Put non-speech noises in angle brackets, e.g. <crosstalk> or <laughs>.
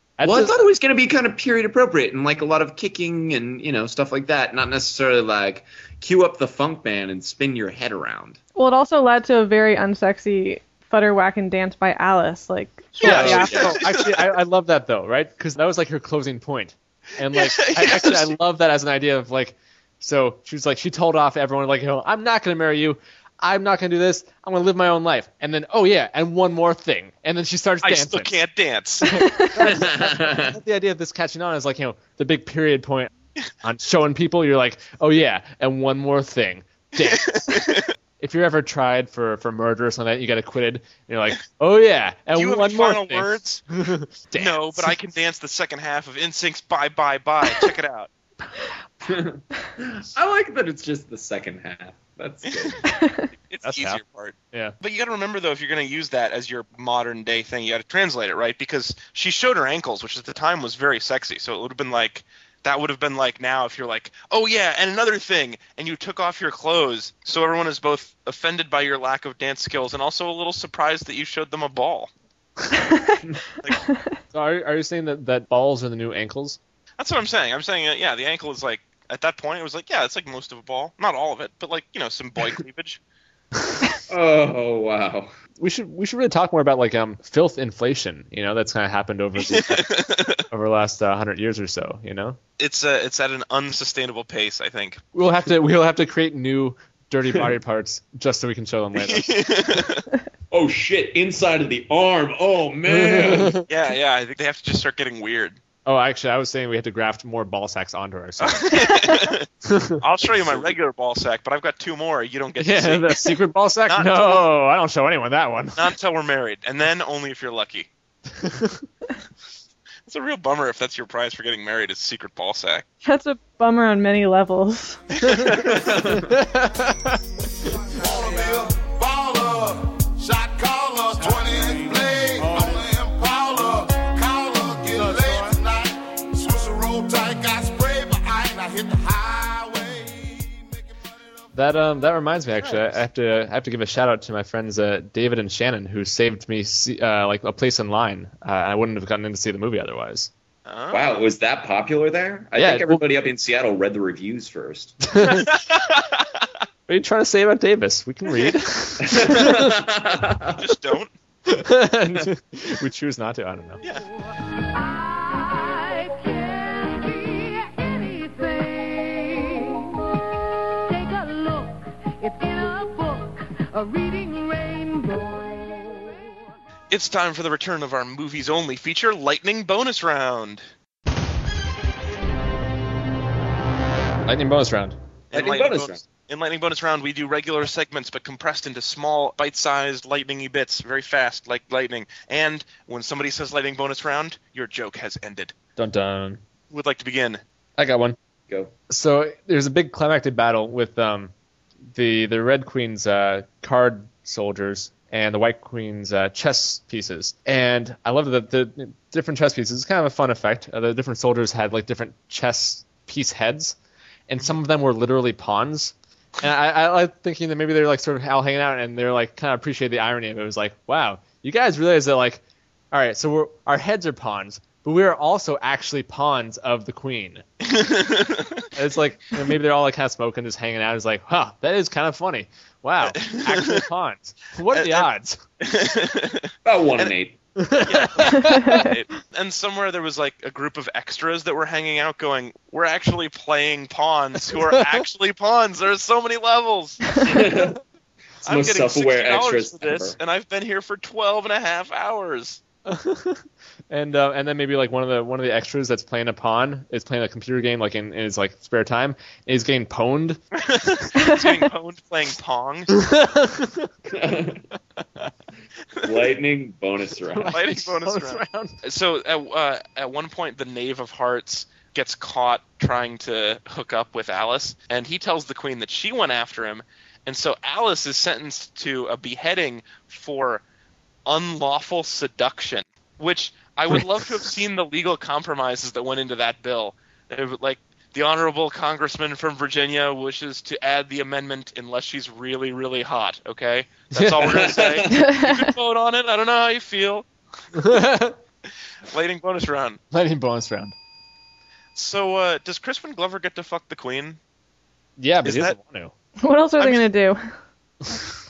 At well i thought it was going to be kind of period appropriate and like a lot of kicking and you know stuff like that not necessarily like cue up the funk band and spin your head around Well, it also led to a very unsexy futterwhacking dance by Alice. Like, Yeah, Yeah. Oh, <laughs> actually, I, I love that though, right? Because that was like her closing point, and like, <laughs> I, actually, I love that as an idea of like, so she was like, she told off everyone like, you know, I'm not gonna marry you. I'm not gonna do this. I'm gonna live my own life. And then, oh yeah, and one more thing. And then she starts I dancing. still can't dance. <laughs> the idea of this catching on is like you know the big period point on showing people. You're like, oh yeah, and one more thing, dance. <laughs> if you're ever tried for for murder or something, like that, you get acquitted. And you're like, oh yeah, and Do you have one any more final thing. words? <laughs> Dance. No, but I can dance the second half of NSYNC's Bye Bye Bye. Check it out. I like that it's just the second half. That's good. <laughs> It's That's the easier half. part. Yeah. But you got to remember though, if you're going to use that as your modern day thing, you got to translate it right because she showed her ankles, which at the time was very sexy. So it would have been like that would have been like now if you're like, oh yeah, and another thing, and you took off your clothes, so everyone is both offended by your lack of dance skills and also a little surprised that you showed them a ball. <laughs> <laughs> So are, are you saying that, that balls are the new ankles? That's what I'm saying. I'm saying, uh, yeah, the ankle is like at that point it was like, yeah, it's like most of a ball, not all of it, but like you know some boy <laughs> cleavage. oh wow. We should we should really talk more about like um filth inflation. You know, that's kind of happened over the, <laughs> over the last uh, hundred years or so. You know, it's uh, it's at an unsustainable pace, I think. we'll have to we'll have to create new dirty body <laughs> parts just so we can show them later. Oh shit! Inside of the arm. Oh man. Yeah, yeah. I think they have to just start getting weird. Oh, actually, I was saying we had to graft more ball sacks onto ourselves. <laughs> I'll show you my regular ball sack, but I've got two more. You don't get to yeah, see. the secret ball sack. Not no, I don't show anyone that one. Not until we're married, and then only if you're lucky. <laughs> It's a real bummer if that's your prize for getting married is secret ball sack. That's a bummer on many levels. <laughs> That um that reminds me actually, I have to I have to give a shout out to my friends uh, David and Shannon who saved me see, uh, like a place in line. Uh, I wouldn't have gotten in to see the movie otherwise. Oh. Wow, was that popular there? I Yeah, think everybody up in Seattle read the reviews first. <laughs> What are you trying to say about Davis? We can read. <laughs> Just don't. <laughs> we choose not to. I don't know. Yeah. A reading rainbow. It's time for the return of our movies only feature, Lightning Bonus Round. Lightning bonus round. In Lightning bonus round. In Lightning Bonus Round, we do regular segments, but compressed into small, bite-sized, lightningy bits, very fast, like lightning. And when somebody says Lightning Bonus Round, your joke has ended. Dun dun. Who would like to begin? I got one. Go. So there's a big climactic battle with um, the the Red Queen's uh, card soldiers and the White Queen's uh, chess pieces. And I love that the different chess pieces. It's kind of a fun effect. Uh, the different soldiers had like different chess piece heads, and some of them were literally pawns. And I, I like thinking that maybe they're like sort of all hanging out and they're like kind of appreciate the irony of it. It was like, wow, you guys realize that like, all right, so our heads are pawns, but we are also actually pawns of the queen. <laughs> It's like you know, maybe they're all like kind of smoking, just hanging out. It's like, huh, that is kind of funny. Wow, actual <laughs> pawns. What are the odds? <laughs> About one and eight. Right. and somewhere there was like a group of extras that were hanging out going, We're actually playing pawns who are actually pawns. There's so many levels. I'm getting self-aware $60 extras for this, ever. and I've been here for 12 and a half hours. <laughs> and uh, and then maybe like one of the one of the extras that's playing a pawn is playing a computer game like in, in his like spare time is getting pwned. <laughs> He's getting pwned playing Pong. <laughs> Lightning bonus round. Lightning bonus round. So at, uh, at one point, the Knave of Hearts gets caught trying to hook up with Alice, and he tells the Queen that she went after him, and so Alice is sentenced to a beheading for unlawful seduction, which I would love to have seen the legal compromises that went into that bill. Like the honorable congressman from Virginia wishes to add the amendment unless she's really, really hot. Okay, that's all we're gonna say. <laughs> You can vote on it. I don't know how you feel. <laughs> Lightning bonus round. Lightning bonus round. So, uh, does Crispin Glover get to fuck the queen? Yeah, but Is he doesn't that- want What else are they I'm- gonna do? <laughs>